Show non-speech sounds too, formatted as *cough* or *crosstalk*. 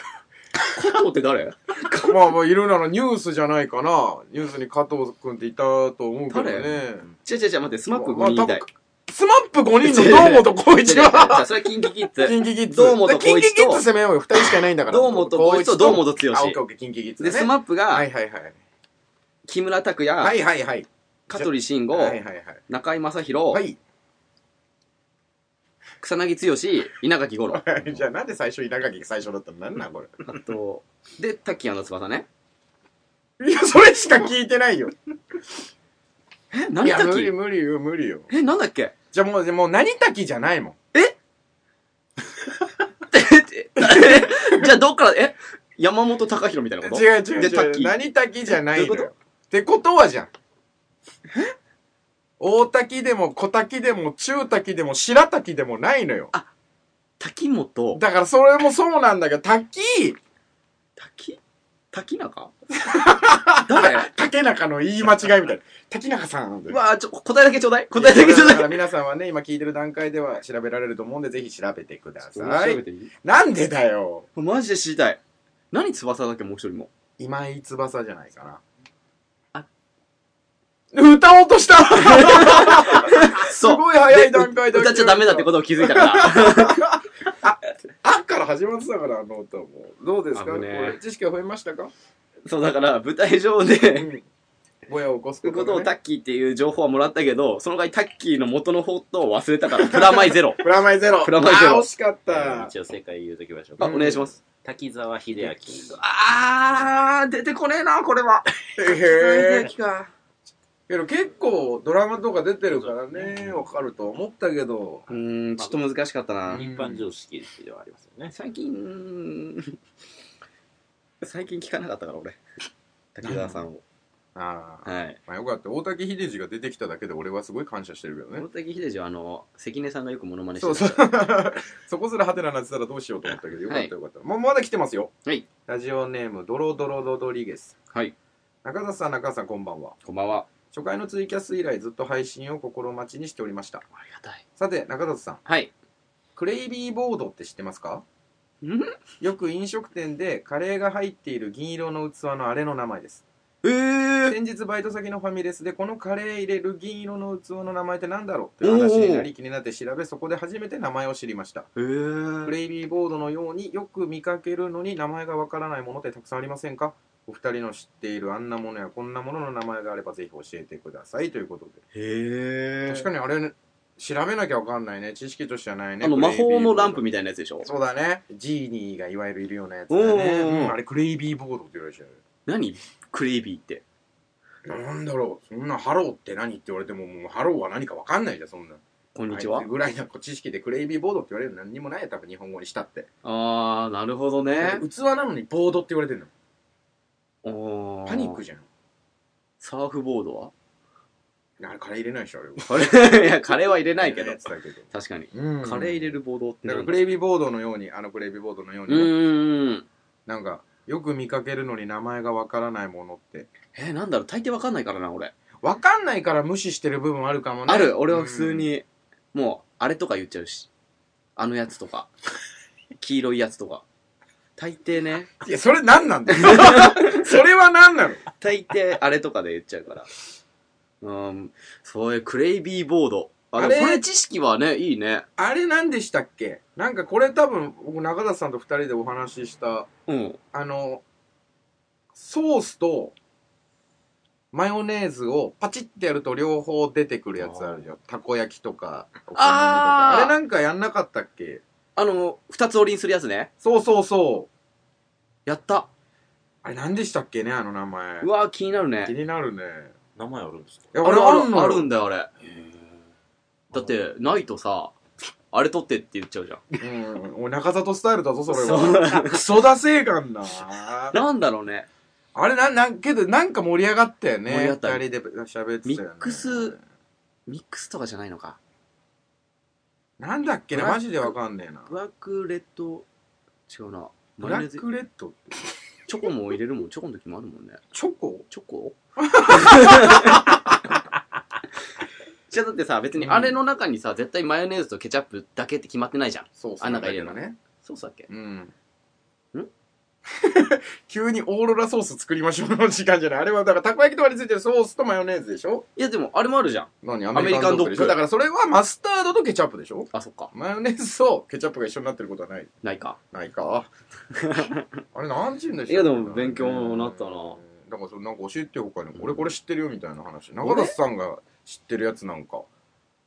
加藤って誰 *laughs* まあまあ、いるならニュースじゃないかな。ニュースに加藤くんっていたと思うけどね。違う違う違う、待って、スマップまあ5人台。多分スマップ5人の堂本光一じゃあ、は、それはキンキキッズ。キンキキッズ。堂本光一とキンキキッズ攻めようよ。二人しかいないんだから。堂本光一と堂本剛。あ、オッケーオッケー、キンキキッズだで、ね。スマップはがい、はいはい。木村拓は哉、いはいはい。香取慎吾、はいはいはい。中居正は広、い。 *laughs* 草薙剛、稲垣吾郎。じゃあなんで最初稲垣が最初だったのなんなんこれ。あと、で、タキアの翼ね。いや、それしか聞いてないよ。え、い何や、タ無理キ無理よ、無理よ。え、なんだっけじゃあもう、じゃあもう何滝じゃないもん。ええじゃあどっから、え山本隆弘みたいなこと違う違うで違う。滝何滝じゃないのどういうよ。ってことはじゃん。大滝でも小滝でも中滝でも白滝でもないのよ。滝本だからそれもそうなんだけど、滝、滝滝 *laughs* 中誰竹中の言い間違いみたいな。滝中さん。うわぁ、ちょ、答えだけちょうだい答えだけちょうだだかいら皆さんはね、今聞いてる段階では調べられると思うんで、ぜひ調べてくださ俺調べい。てみなんでだよ。マジで知りたい。何翼だっけもう一人も。今井翼じゃないかあな。歌おうとした *laughs* すそうごい早い段階だ歌っちゃダメだってことを気づいたから。あっから始まってたから、あの歌も。どうですか、危ねえこれ知識は増えましたかそう、だから舞台上で、ぼやを起こすそういこうこととがをねタッキーっていう情報はもらったけど、その場合タッキーの元の方と忘れたから、プラマイゼロ。プラマイゼロ。プラマイゼロあー惜しかっえーた。一応正解言うときましょうあ、か。お願いします。滝沢秀明。あー、出てこねえな、これは。へえ。か。けど結構ドラマとか出てるからね、わかると思ったけど。うーん、ちょっと難しかったな。一般常識ではありますよね。最近、 *laughs* 最近聞かなかったから、俺。 *laughs* 滝沢さんを。ああ。はい。まあよかった。大竹秀治が出てきただけで俺はすごい感謝してるけどね大。竹秀治は、あの、関根さんがよくモノマネしてそうるそう。 *laughs* そこすらハテナになってたらどうしようと思ったけど、よかったよかった。もうまだ来てますよ。はい。ラジオネーム、ドロドロロドリゲス。はい。中田さん、中田さん、こんばんは。こんばんは。初回のツイキャス以来ずっと配信を心待ちにしておりましたありがたい。さて中里さんはい。クレイビーボードって知ってますかんよく飲食店でカレーが入っている銀色の器のあれの名前ですえー、先日バイト先のファミレスでこのカレー入れる銀色の器の名前って何だろうという話になり気になって調べそこで初めて名前を知りましたえークレイビーボードのようによく見かけるのに名前がわからないものってたくさんありませんかお二人の知っているあんなものやこんなものの名前があればぜひ教えてくださいということでへ確かにあれ、ね、調べなきゃわかんないね知識としてはないねあの、クレ魔イビーボード法のランプみたいなやつでしょそうだねジーニーがいわゆるいるようなやつだね、おーうんあれクレイビーボードって言われちゃう何クレイビーって。なんだろうそんなハローって何って言われてももうハローは何かわかんないじゃんそんなこんにちはあいつ。ぐらいの知識でクレイビーボードって言われるの何にもないよ多分日本語にしたってあー、なるほどだねっ。て器なのにボードって言われてるのおーパニックじゃんサーフボードはあれカレー入れないでしょあれカレー、いや、カレーは入れ *laughs* ないけ入れどや。つだけど確かに。うんカレー入れるボードってだなかんだらクレイビーボードのようにあのクレイビーボードのよううに、ーん。なんかよく見かけるのに名前がわからないものってえー、なんだろう、大抵わかんないからな、俺。わかんないから無視してる部分あるかもね。ある、俺は普通に、もう、あれとか言っちゃうし。あのやつと *laughs* か。黄色いやつとか。大抵ね、うん。いや、それ何なんだ *laughs* よ。それは何なの大抵あれとかで言っちゃうから。うん、そういうクレイビーボード。あ、でもあれこれ知識はね、いいね。あれ何でしたっけなんかこれ多分、僕中田さんと二人でお話しした、うん。あの、ソースとマヨネーズをパチってやると両方出てくるやつあるじゃん。たこ焼きとか、お好みとか。あーあれなんかやんなかったっけあの、二つ折りにするやつね。そうそうそう。やった。あれ何でしたっけねあの名前う。わー気になる気ね。になるね。名前あるんですかいや、あ俺るああるる、のあるよ。んだよ、あれ。だって、ないとさ、あれ取ってって言っちゃうじゃん。うん。お中里スタイルだぞ、それは。そうクソだせえかんな。なんだろうね。あれ、なん、なん、けど、なんか盛り上がったよね。盛り上がった二人で喋ってたよね。ミックス。ミックスとかじゃないのか。なんだっけね、ブラックマジでわかんねえな。ブラックレッド、違うな。ブマヨラネーッズ、クレッドってチョコも入れるもん、チョコの時もあるもんね。チョコチョ *laughs* コじゃあだってさ、別にうんあれの中にさ、絶対マヨネーズとケチャップだけって決まってないじゃん。そうあなんか入れるのね。そうさっけうん。ん *laughs* 急にオーロラソース作りましょうの時間じゃない。あれは、だから、たこ焼きとかについてるソースとマヨネーズでしょいや、でも、あれもあるじゃん。何アメリカンドッグでしょだから、それはマスタードとケチャップでしょあ、そっか。マヨネーズとケチャップが一緒になってることはない。ないか。ない *laughs* か。あれ、何時でしょいやでも勉強になったな。だから、それなんか教えてよ、他に。俺これ知ってるよ、みたいな話。中田さんが知ってるやつなんか。